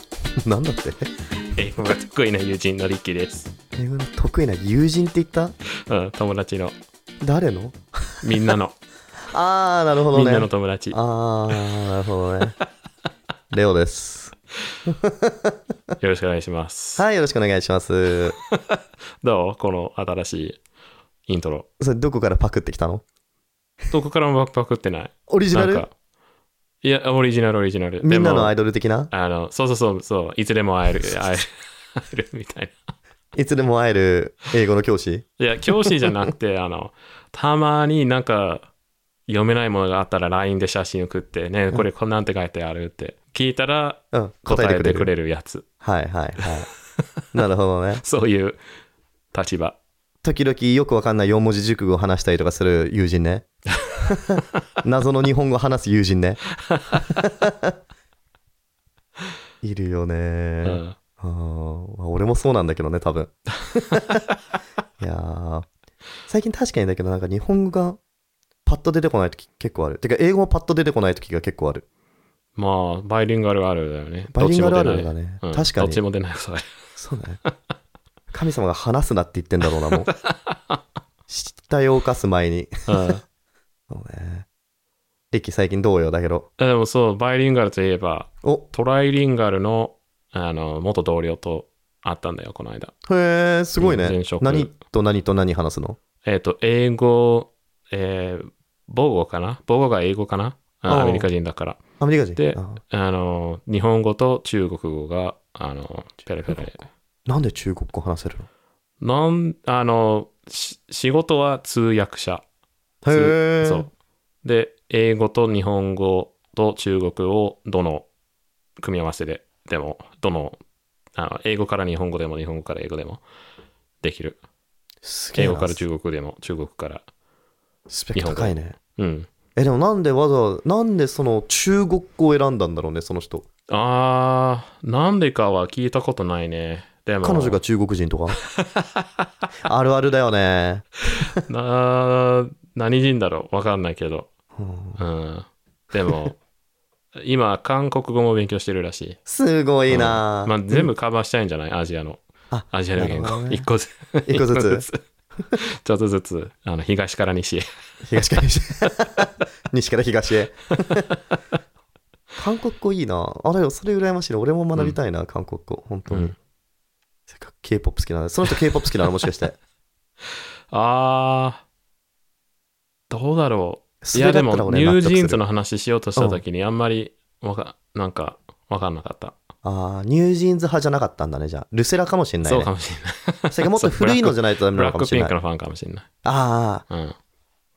なんだって英語が得意な友人のりっきです。英語の得意な友人って言ったうん、友達の。誰のみんな の。ああ、なるほどみね。んなの友達。よああ、なる ほどね。レオです。ろしくお願いします。はい、よろしくお願いします。どうこの新しいイントロ。それどこからパクってきたのどこからもバックパクってない。オリジナなんルか、いや、オリジナルオリジナル。みんなのアイでもドル的なあの、そうそうそう、そう、いつでも会える、会える、会えるみたいいつでも会える英語の教師な。いや、教師じゃなく て、あの、たまになんか、読めないものがあったら LINE で写真送って、ね、これ、こんなんて書いてあるって。聞いたら、うん、答答えてえくてれくる。れるやつ。はいはいはい。なるほどね。そういう立場。時々よくわかんない4文字熟語を話したりとかする友 人ね。謎の日本語を話す友人ね。いるよね。うん。あーまあ俺もそうなんだけどね、多 分。いやー最近確かにだけど、なんか日本語がパッと出てこないとき結構ある。てか、英語もパッと出てこないときが結構ある。まあ、バイリンガルあるだよね。バイリンガルあるあどっるちも出だないね。うん確かどっちに。も出ない、 それ。そうだね。神様が話すなって言ってんだろうな、 もう。失態を犯す前うに。ん。そうね。リッキー最近どうよ、だけど。でもそう、バイリンガルといえば、おトライリンガルの、あの、元同僚と会ったんだよ、この間。へえ、すごいね前職。何と何と何話すのえっ、と、英語、えー、母語かな母語が英語かなあああアメリカ人だから。アメリカ人であーあの、日本語と中国語が、あの、ペラペラで。なんで中国語話せるのなん、あの、し仕事は通訳者。通へえ。そう。で、英語と日本語と中国語をどの組み合わせで、でも、どの、あの英語から日本語でも、日本語から英語でもできる。すげえ英な語から中国語でも、中国から。スペック高いね。うん。え、でもなんでわざわざ、なんでその中国語を選んだんだろうね、その人。あー、なんでかは聞いたことないね。でも、彼女が中国人と かあるあるだよね。な、何人だろうわかんないけど。うんうん。でも、今、韓国語も勉強してるらしい。すごいな、まあ、全部カバーしたいんじゃないアジアの。あアジアの言なるほ語。どね一個ずつ。一個ず つちょっとずつ、あの、東から西へ。東から 西へ西から東へ韓国語いいなあれよそれ羨ましいな俺も学びたいな、韓国語本当に、うんせっかく K-POP 好きなのその人 K-POP 好きなの もしかしてあー、どうだろう。そいれや、だでっもたら、俺ニュ納ー得ジーンすズるの話しようとしたときに、あんまり、わか、なんか、わかんなかった。ああニュージーンズ派じゃなかったんだねじゃあルセラかもしれないそうねかもしれない。それがもっと古いのじゃないとダメブなラのかッもクしピれンないクのファンかもしれない。ああ、うん。